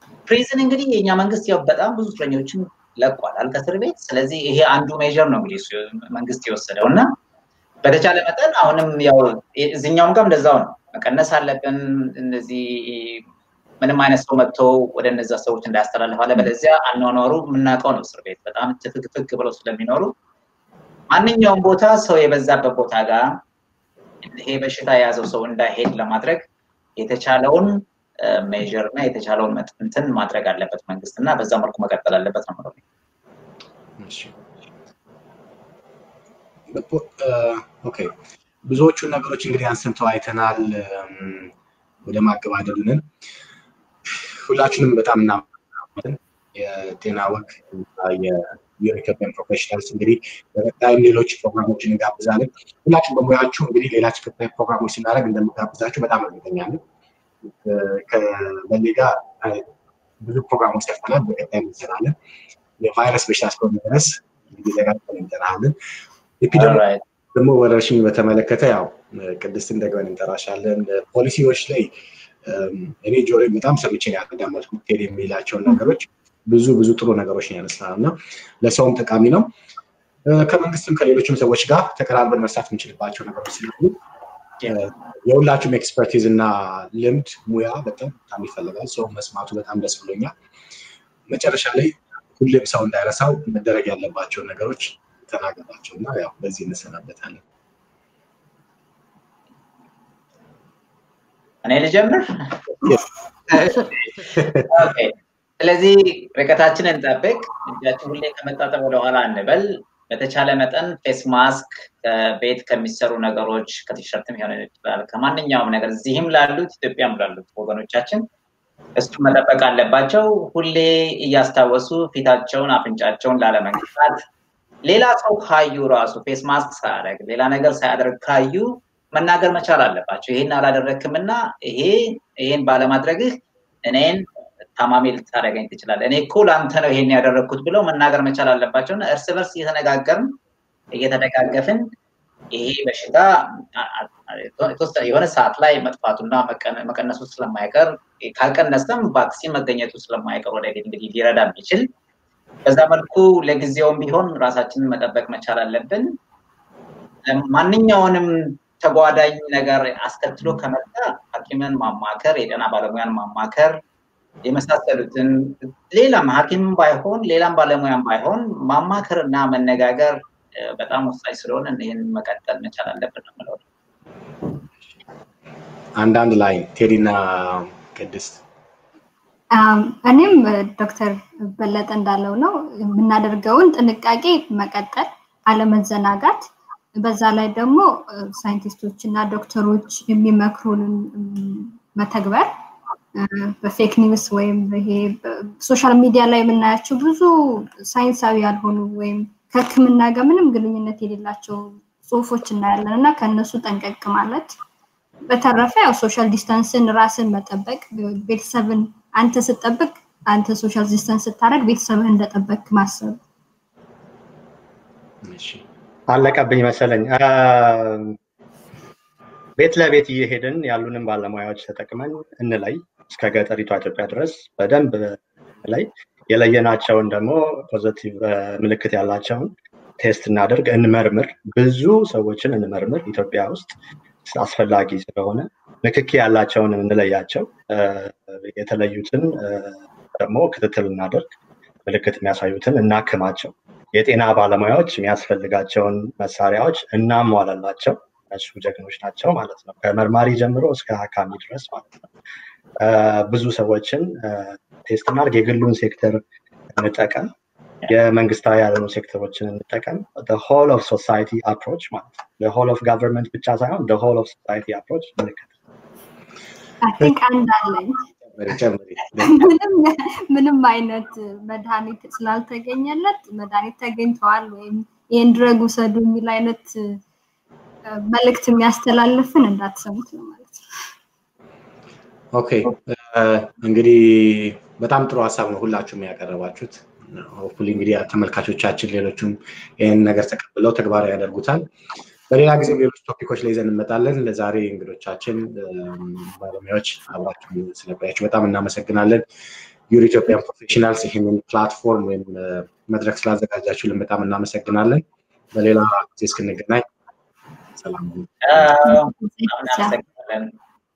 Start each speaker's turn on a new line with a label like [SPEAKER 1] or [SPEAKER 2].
[SPEAKER 1] ፕሪዝን እንግዲህ የእኛ መንግስት ያው በጣም ብዙ እስረኞችን ለቋል ከእስር ቤት። ስለዚህ ይሄ አንዱ ሜዥር ነው እንግዲህ መንግስት የወሰደው እና በተቻለ መጠን አሁንም ያው እዚኛውም ጋር እንደዛው ነው መቀነስ አለብን። እነዚህ ምንም አይነት ሰው መጥቶ ወደ እነዛ ሰዎች እንዳያስተላልፍ አለበለዚያ አኗኗሩ የምናውቀው ነው። እስር ቤት በጣም ትፍግፍግ ብለው ስለሚኖሩ ማንኛውም ቦታ ሰው የበዛበት ቦታ ጋር ይሄ በሽታ የያዘው ሰው እንዳይሄድ ለማድረግ የተቻለውን ሜዥር እና የተቻለውን እንትን ማድረግ አለበት መንግስት እና በዛ መልኩ መቀጠል አለበት ነው የምለው።
[SPEAKER 2] ኦኬ ብዙዎቹን ነገሮች እንግዲህ አንስተው አይተናል። ወደ ማገባደሉንን ሁላችንም በጣም እናመሰግናለን። የጤና ወግ የኢትዮጵያን ፕሮፌሽናልስ እንግዲህ በቀጣይም ሌሎች ፕሮግራሞችን እንጋብዛለን። ሁላችን በሙያችሁ እንግዲህ ሌላ ተከታይ ፕሮግራሞች ስናደርግ እንደምጋብዛችሁ በጣም እርግጠኛ ነን። ከበሌ ጋር ብዙ ፕሮግራሞች ሰርተናል። በቀጣይ እንሰራለን። የቫይረስ በሽታ እስከሆነ ድረስ እንግዲህ ዘጋግተን እንጠራለን። ደግሞ ወረርሽኝ በተመለከተ ያው ቅድስት እንደገና እንጠራሻለን። ፖሊሲዎች ላይ እኔ ጆሮ በጣም ሰምቼ ያዳመጥኩት የሚላቸውን ነገሮች ብዙ ብዙ ጥሩ ነገሮች ነው ያነሳነው እና ለሰውም ጠቃሚ ነው። ከመንግስትም ከሌሎችም ሰዎች ጋር ተቀራርበን መስራት የምንችልባቸው ነገሮች ስለሆኑ የሁላችሁም ኤክስፐርቲዝ እና ልምድ ሙያ በጣም በጣም ይፈልጋል። ሰው መስማቱ በጣም ደስ ብሎኛል። መጨረሻ ላይ ሁሌም ሰው እንዳይረሳው መደረግ ያለባቸውን ነገሮች ተናገራቸው እና ያው በዚህ እንሰናበታለን።
[SPEAKER 1] እኔ ልጀምር። ስለዚህ ርቀታችንን እንጠብቅ፣ እጃችን ሁሌ ከመታጠብ ወደኋላ እንበል። በተቻለ መጠን ፌስ ማስክ ከቤት ከሚሰሩ ነገሮች ከቲሸርትም ሊሆን ይችላል ከማንኛውም ነገር እዚህም ላሉት ኢትዮጵያም ላሉት ወገኖቻችን እሱ መጠበቅ አለባቸው። ሁሌ እያስታወሱ ፊታቸውን አፍንጫቸውን ላለመንካት ሌላ ሰው ካዩ ራሱ ፌስ ማስክ ሳያደርግ ሌላ ነገር ሳያደርግ ካዩ መናገር መቻል አለባቸው። ይሄን አላደረክም እና ይሄ ይሄን ባለማድረግህ እኔን ታማሚ ልታደርገኝ ትችላለህ፣ እኔ እኮ ለአንተ ነው ይሄን ያደረግኩት ብለው መናገር መቻል አለባቸው እና እርስ በርስ እየተነጋገርን እየተደጋገፍን ይሄ በሽታ የሆነ ሰዓት ላይ መጥፋቱና መቀነሱ ስለማይቀር ካልቀነሰም ቫክሲን መገኘቱ ስለማይቀር ወደ እንግዲህ ሊረዳ የሚችል በዛ መልኩ ለጊዜውም ቢሆን ራሳችንን መጠበቅ መቻል አለብን። ማንኛውንም ተጓዳኝ ነገር አስከትሎ ከመጣ ሐኪምን ማማከር፣ የጤና ባለሙያን ማማከር የመሳሰሉትን ሌላም ሐኪም ባይሆን ሌላም ባለሙያም ባይሆን ማማከር እና መነጋገር በጣም ወሳኝ ስለሆነ ይህን መቀጠል መቻል አለብን ነው የምለው።
[SPEAKER 2] አንዳንድ ላይ ቴዲና ቅድስት
[SPEAKER 3] እኔም ዶክተር በለጠ እንዳለው ነው የምናደርገውን ጥንቃቄ መቀጠል፣ አለመዘናጋት፣ በዛ ላይ ደግሞ ሳይንቲስቶች እና ዶክተሮች የሚመክሩንን መተግበር በፌክ ኒውስ ወይም ይሄ ሶሻል ሚዲያ ላይ የምናያቸው ብዙ ሳይንሳዊ ያልሆኑ ወይም ከሕክምና ጋር ምንም ግንኙነት የሌላቸው ጽሁፎች እናያለን እና ከእነሱ ጠንቀቅ ማለት። በተረፈ ያው ሶሻል ዲስታንስን ራስን መጠበቅ፣ ቤተሰብን አንተ ስጠብቅ አንተ ሶሻል ዲስታንስ ስታደርግ ቤተሰብን እንደጠበቅ ማሰብ።
[SPEAKER 4] አለቀብኝ መሰለኝ። ቤት ለቤት እየሄድን ያሉንን ባለሙያዎች ተጠቅመን እንለይ እስከ ገጠሪቷ ኢትዮጵያ ድረስ በደንብ ላይ የለየናቸውን ደግሞ ፖዘቲቭ ምልክት ያላቸውን ቴስት እናደርግ፣ እንመርምር፣ ብዙ ሰዎችን እንመርምር። ኢትዮጵያ ውስጥ አስፈላጊ ስለሆነ ንክኪ ያላቸውን እንለያቸው፣ የተለዩትን ደግሞ ክትትል እናደርግ፣ ምልክት የሚያሳዩትን እናክማቸው። የጤና ባለሙያዎች የሚያስፈልጋቸውን መሳሪያዎች እናሟላላቸው። እነሱ ጀግኖች ናቸው ማለት ነው። ከመርማሪ ጀምሮ እስከ አካሚ ድረስ ማለት ነው። ብዙ ሰዎችን ቴስት እናድርግ። የግሉን ሴክተር እንጠቀም፣ የመንግስታዊ ያልሆኑ ሴክተሮችን እንጠቀም። ሆል ኦፍ ሶሳይቲ አፕሮች ማለት ነው። ሆል ኦፍ ጋቨርንመንት ብቻ ሳይሆን ሆል ኦፍ ሶሳይቲ አፕሮች
[SPEAKER 3] አለኝ። ምንም አይነት መድኃኒት ስላልተገኘለት መድኃኒት ተገኝተዋል ወይም ይህን ድረግ ውሰዱ የሚል አይነት መልእክት የሚያስተላልፍን እንዳትሰሙት ነው።
[SPEAKER 2] ኦኬ እንግዲህ በጣም ጥሩ ሀሳብ ነው ሁላችሁም ያቀረባችሁት። ሆፕፉሊ እንግዲህ ተመልካቾቻችን ሌሎቹም ይህን ነገር ተቀብለው ተግባራዊ ያደርጉታል። በሌላ ጊዜ ሌሎች ቶፒኮች ላይ ይዘን እንመጣለን። ለዛሬ እንግዶቻችን ባለሙያዎች አብራችሁ ስለቆያችሁ በጣም እናመሰግናለን። ዩር ኢትዮጵያን ፕሮፌሽናልስ ይህንን ፕላትፎርም ወይም መድረክ ስላዘጋጃችሁልን በጣም እናመሰግናለን። በሌላ ጊዜ እስክንገናኝ ሰላም።